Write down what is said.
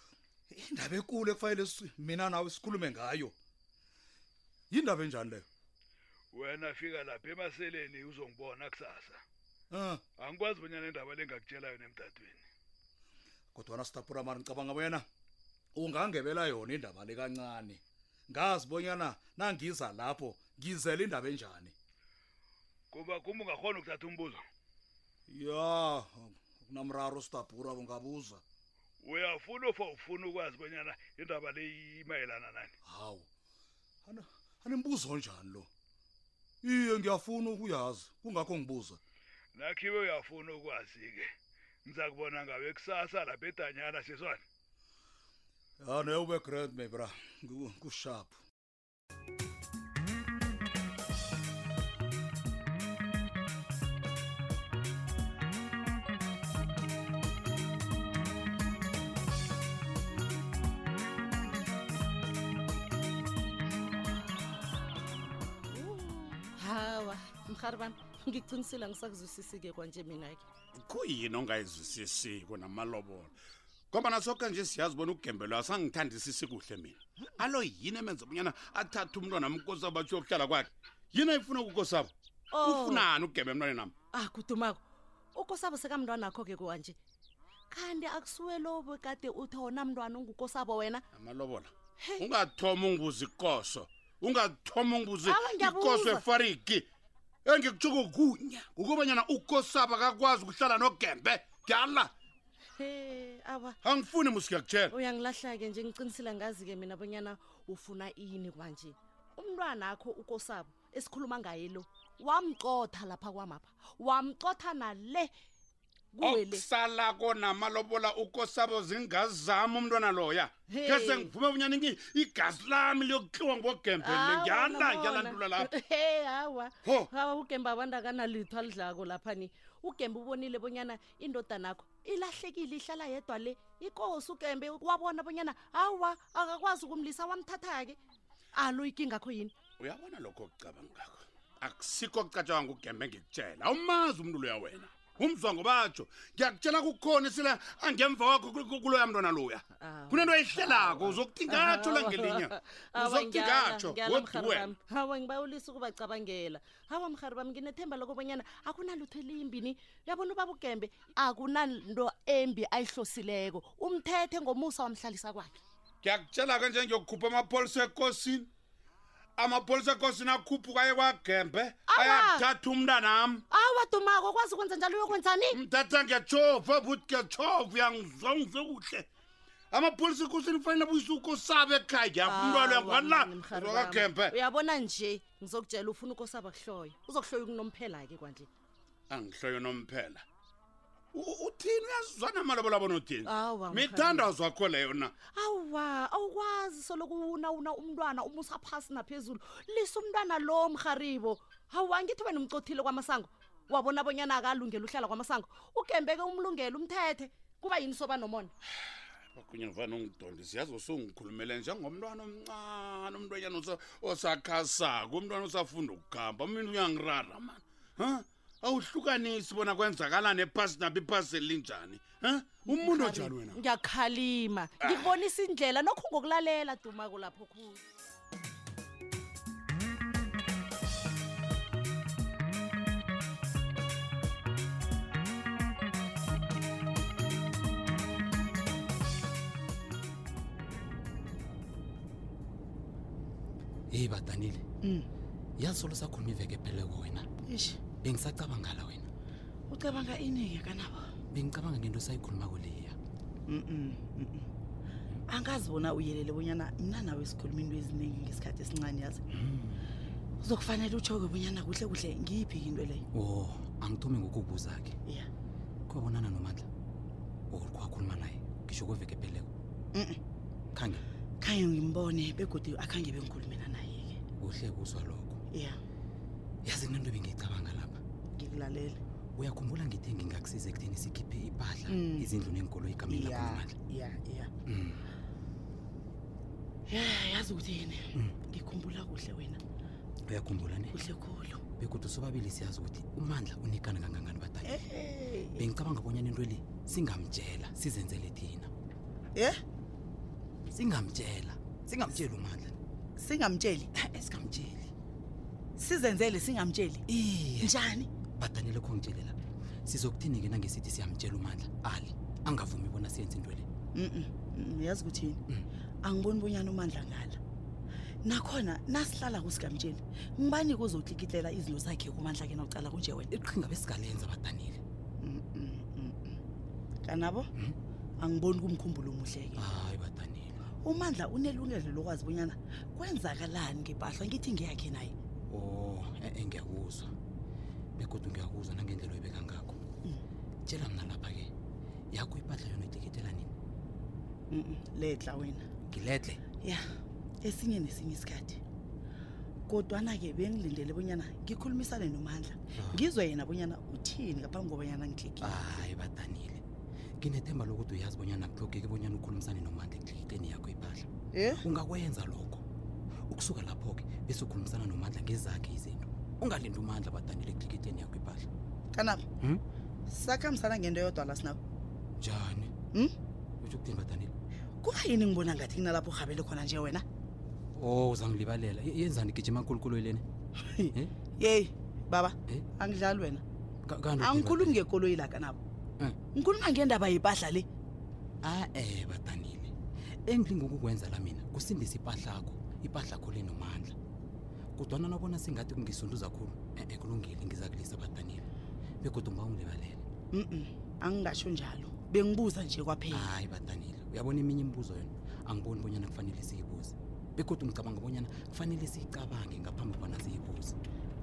indaba enkulu efanele si- mina nawe sikhulume ngayo. Indaba enjani leyo? wena fika lapha emaseleni uzongibona kusasa Ah. angikwazi bonyana indaba lengakutshela yona emtatweni kodwana sitapura mani ngicabanga wena ungangebela yona indaba lekancane ngazi bonyana nangiza lapho ngizela indaba enjani kuba kum ungakhona ukuthatha umbuzo ya kunamraro sitabhura ungabuza uyafuna ufa ufuna ukwazi bonyana indaba le imayelana nani hawu ana animbuzo njani lo iye ngiyafuna ukuyazi kungakho ngibuza nakhibe uyafuna ukwazi-ke ngiza kubona ngawe kusasa lapha edanyana siswane ya ne ube grand my bra Ngu- kusharp hawa mhari bami ngikuqinisile ngisakuzwisisi-ke kwanje mina-ke kuyini ongayizwisisiko namalobolo ngoba nasoke nje siyazi bona ugembelo asangithandisisi kuhle mina alo yini emenza obunyana athathe umntwana mkosi abatsho yokuhlala kwakhe yini ayifuna kukosabo Oh. ufunani ugebe emntwane nami ah kudumako ukosabo sekamntwana akho-ke kwanje kanti akusuwe lobo kade uthi wona mntwana ungukosabo wena amalobola Hey. ungathoma ungibuza ikoso ungathoma ungibuza Awa, ngiyabuza. ikoso efariki engikutshuko kunya ukubanyana ukosaba kakwazi ukuhlala nogembe ngala he aba angifuni musikuyakutshela uyangilahla-ke nje ngicinisile ngazi-ke mina bonyana ufuna ini kwanje umntwana akho ukosabo esikhuluma ngaye lo wamcotha lapha kwamapha wamcotha nale kuwe le okusala konamalobola ukosabo zingazama umntwana loya Hey. kese ngiphume bunyana ingi- igazi lami liyokutliwa ngogembele ngiyala ngiyalantula lapha Ah, he hawa Ho. hawa ugembe abantu akanalitho alidlako laphani ugembe ubonile bonyana indoda nakho ilahlekile ihlala yedwa le ikosi ugembe wabona bonyana hawa akakwazi ukumlisa wamthatha-ke alo ikinga kho yini uyabona lokho okucabanga ngakho akusikho okucatshanga ngugembe ngikutshela awumazi umntu loya wena umzwango batsho ngiyakutshela kukhona sila angemva kwakho kul- kul- kuloya mntwana loya Awu. kunento ayihlelako uzokuthi ngatsho langelinye uzokuthi ngatsho wodiwena hawa ngibayolisa ukubacabangela hawa mhari bami nginethemba lokobonyana akunalutho elimbini uyabona ubaba ugembe akunanto embi ayihlosileko umthethe ngomusa wamhlalisa kwakhe ngiyakutshela-ke nje ngiyokukhupha amapolisa ekosini amapolisa ekosini akhuphuka aye kwagembe ayakuthatha umntanami awa dumako kwazi ukwenza njalo uyokwenzani mtata ngiyatshova buti ngiyatshova uyangizwangize kuhle amapolisa ekosini kufanele buyise ukosabe ekhaya ngiyafumntwalo yakwanla wakagembe uyabona nje ngizokutshela ufuna ukosaba kuhloyo uzokuhloya ukunomphela-ke kwanje angihloyo nomphela U- uthini uyazwana amalobola bona uthini Awa, mkhaya. mithandazo akho leyo na awa awukwazi solokuwuna una umntwana umusa phasi naphezulu lisa umntwana lo mharibo hawu angithi wena umcothile kwamasango wabona bonyana akalungele uhlala kwamasango ugembeke umlungele umthethe kuba yini soba nomona bakunye ngifana ungidonde siyazi usungikhulumele njengomntwana omncane umntwanyana osa- osakhasako umntwana osafunda ukukhamba mina uyangirara mani ha awuhlukanisi bona kwenzakalani ephasi naphi iphasi elinjani ha umuntu onjani wena ngiyakhalima ngikubonisa indlela nokho ngokulalela dumako lapho khulu heyi badanile Mm. yazi solo sakhuluma iveke pheleko wena ish bengisacabangala wena ucabanga ini-ke kanabo bengicabanga ngento sayikhuluma kuleya Mm-mm, mm-mm. angazi bona uyelele bonyana mna nawe sikhuluma into eziningi ngesikhathi esincane yazi Hmm. uzokufanele utsho-ke bonyana kuhle kuhle ngiyiphi into leyo wo angithume ngokubuza ke ya kubonana nomandla olikho wakhuluma naye ngisho kweveke pheleko Mm-mm. khange khanye ngimbone begodi akhange bengikhulumela naye-ke kuhle kuzwa lokho ya yazi kunento bengiyicabanga lapha ngikulalela uyakhumbula ngithe ngingakusiza ekutheni sikhiphe ipahla Mm. izindlu nenkolo igameni ya lapho nomandla ya ya Mm. ya yazi ukuthi yini Mm. ngikhumbula kuhle wena uyakhumbula ne kuhle khulu bekodwa sobabili siyazi ukuthi umandla unikana kangangani badalile Eh, bengicabanga bonyana into le singamtshela sizenzele thina Eh? singamtshela singamtsheli umandla singamtsheli Eh, singamtsheli sizenzele singamtsheli iye njani badanile kho ngitshele la sizokuthini-ke nangesithi siyamtshela umandla ali angavumi bona siyenze into le Mm-mm. Mm, yazi ukuthini angiboni bonyana umandla ngala nakhona nasihlala kusigamtsheli ngibani kuzotlikitlela izinto zakhe kumandla ke nawucala kunje wena iqhinga besikalenza badanile kanabo angiboni kumkhumbulo omuhle ke Mm. hayi badanile umandla unelungelo lokwazi bonyana kwenzakalani ngepahla ngithi ngeyakhe naye o e-e ngiyakuzwa begodwa ngiyakuzwa nangendlela oyibeka ngakho Mm. tshela mna lapha-ke yakho ipahla yona itikitela nini Mm-mm, ledla wena ngiledle ya esinye nesinye isikhathi kodwana-ke bengilindele bonyana ngikhulumisane nomandla ngizwe yena bonyana uthini ngaphambi kobanyana ngiklikile hayi badanile nginethemba lokuthi uyazi bonyana kuhlogeki bonyana ukhulumisane nomandla ekutlikiteni yakho ipahla Eh? ungakwenza lokho ukusuka lapho-ke bese ukhulumisana nomandla ngezakhe izinto ungalindi umandla badanile ekutlikiteni yakho ipahla kanabo Hmm? sakhambisana ngento yodwa la sinawo njani Hmm? utsho ukuthini badanile kuba yini ngibona ngathi kunalapho urhabele khona nje wena o Oh, uzangilibalela Ye- yenzani gijima nkulunkulu Eh? eleni yeyi baba angidlali wena angikhulumi ngekoloyi la kanabo Eh. ngikhuluma ngendaba yipahla le a-e badanile engilingokukwenza eh, la mina kusindisa ipahlakho ipahlakho lenomandla kudwana nabona singathi kungisunduza khulu e-e kulungile ngizakulisa badanile begodwa ngiba ungilibalele mm angingasho njalo bengibuza nje kwaphela hayi badanile uyabona eminye imibuzo yona angiboni bonyana kufanele siyibuze begodwa ngicabanga bonyana kufanele siyicabange ngaphambi kobana siyibuze